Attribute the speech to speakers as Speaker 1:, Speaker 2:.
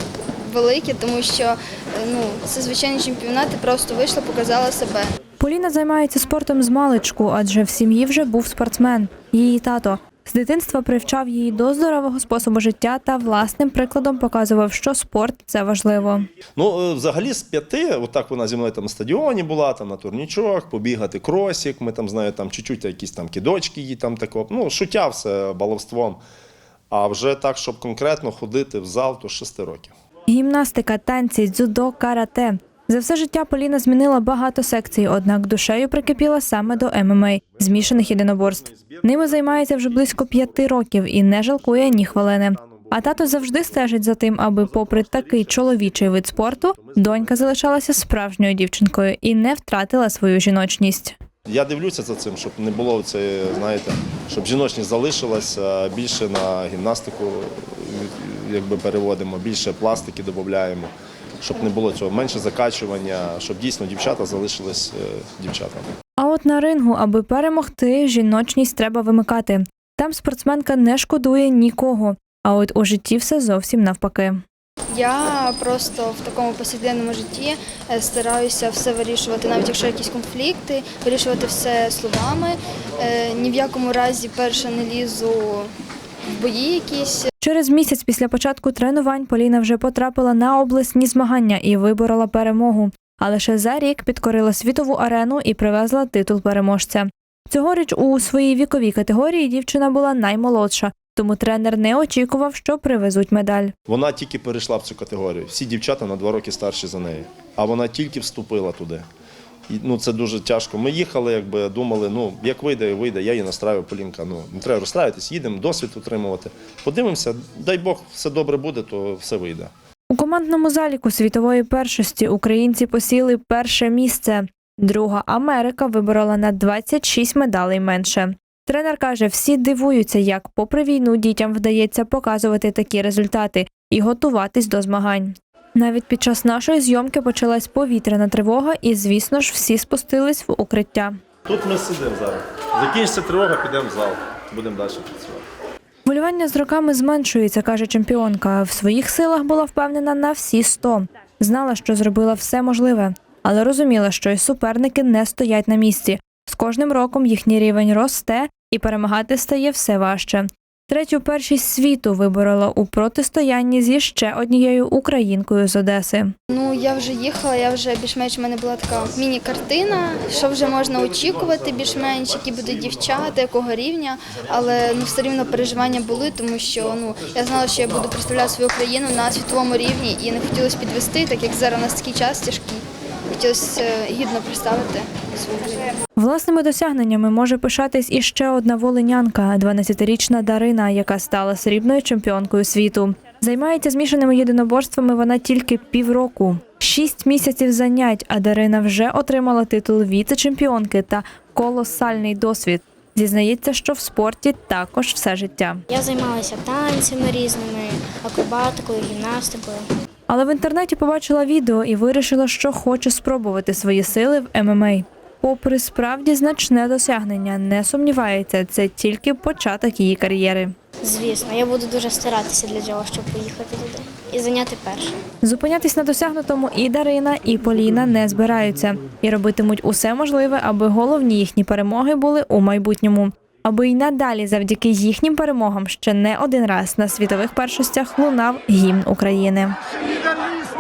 Speaker 1: велике, тому що ну, це звичайні чемпіонати, просто вийшла, показала себе.
Speaker 2: Поліна займається спортом з маличку, адже в сім'ї вже був спортсмен. Її тато з дитинства привчав її до здорового способу життя та власним прикладом показував, що спорт це важливо.
Speaker 3: Ну, е, взагалі з п'яти, отак вона зі мною там на стадіоні була, там на турнічок, побігати кросік, ми там, знаю, там чуть-чуть якісь там кидочки їй там тако, ну, шуття все баловством. А вже так, щоб конкретно ходити в зал, то з шести років.
Speaker 2: Гімнастика, танці, дзюдо, карате. За все життя Поліна змінила багато секцій, однак душею прикипіла саме до ММА – змішаних єдиноборств. Ними займається вже близько п'яти років і не жалкує ні хвилини. А тато завжди стежить за тим, аби, попри такий чоловічий вид спорту, донька залишалася справжньою дівчинкою і не втратила свою жіночність.
Speaker 3: Я дивлюся за цим, щоб не було це, знаєте, щоб жіночність залишилася, більше на гімнастику якби переводимо, більше пластики додаємо, щоб не було цього, менше закачування, щоб дійсно дівчата залишились е, дівчатами.
Speaker 2: А от на рингу, аби перемогти, жіночність треба вимикати. Там спортсменка не шкодує нікого. А от у житті все зовсім навпаки.
Speaker 1: Я просто в такому повсякденному житті е, стараюся все вирішувати, навіть якщо якісь конфлікти, вирішувати все словами. Е, Ні в якому разі перше не лізу в бої якісь.
Speaker 2: Через місяць після початку тренувань Поліна вже потрапила на обласні змагання і виборола перемогу. А лише за рік підкорила світову арену і привезла титул переможця. Цьогоріч у своїй віковій категорії дівчина була наймолодша, тому тренер не очікував, що привезуть медаль.
Speaker 3: Вона тільки перейшла в цю категорію. Всі дівчата на два роки старші за неї. А вона тільки вступила туди. І, ну, це дуже тяжко. Ми їхали, якби думали, ну як вийде, вийде. Я її настраю, Полінка. Ну не треба розстраюватись, їдемо, досвід отримувати. Подивимося, дай Бог, все добре буде, то все вийде.
Speaker 2: У командному заліку світової першості українці посіли перше місце. Друга Америка виборола на 26 медалей менше. Тренер каже, всі дивуються, як попри війну дітям вдається показувати такі результати і готуватись до змагань. Навіть під час нашої зйомки почалась повітряна тривога, і, звісно ж, всі спустились в укриття.
Speaker 3: Тут ми сидимо зараз. Закінчиться тривога, підемо в зал. Будемо далі працювати.
Speaker 2: Хвилювання з роками зменшується, каже чемпіонка. В своїх силах була впевнена на всі 100. Знала, що зробила все можливе, але розуміла, що і суперники не стоять на місці. З кожним роком їхній рівень росте і перемагати стає все важче. Третю першість світу виборола у протистоянні зі ще однією українкою з Одеси.
Speaker 1: Ну я вже їхала, я вже більш-менш у мене була така міні-картина, що вже можна очікувати, більш-менш які будуть дівчата, якого рівня. Але ну все рівно переживання були, тому що ну я знала, що я буду представляти свою країну на світовому рівні і не хотілося підвести, так як зараз у нас такий час тяжкий. Хотілося е, гідно представити свою країну.
Speaker 2: Власними досягненнями може пишатись і ще одна волинянка, 12-річна Дарина, яка стала срібною чемпіонкою світу. Займається змішаними єдиноборствами вона тільки півроку. Шість місяців занять, а Дарина вже отримала титул віце-чемпіонки та колосальний досвід. Зізнається, що в спорті також все життя.
Speaker 4: Я займалася танцями різними, акробатикою, гімнастикою.
Speaker 2: Але в інтернеті побачила відео і вирішила, що хоче спробувати свої сили в ММА. Попри справді значне досягнення, не сумнівається, це тільки початок її кар'єри.
Speaker 4: Звісно, я буду дуже старатися для цього, щоб поїхати туди і зайняти перше.
Speaker 2: Зупинятись на досягнутому і Дарина, і Поліна не збираються і робитимуть усе можливе, аби головні їхні перемоги були у майбутньому. Аби й надалі, завдяки їхнім перемогам, ще не один раз на світових першостях лунав гімн України.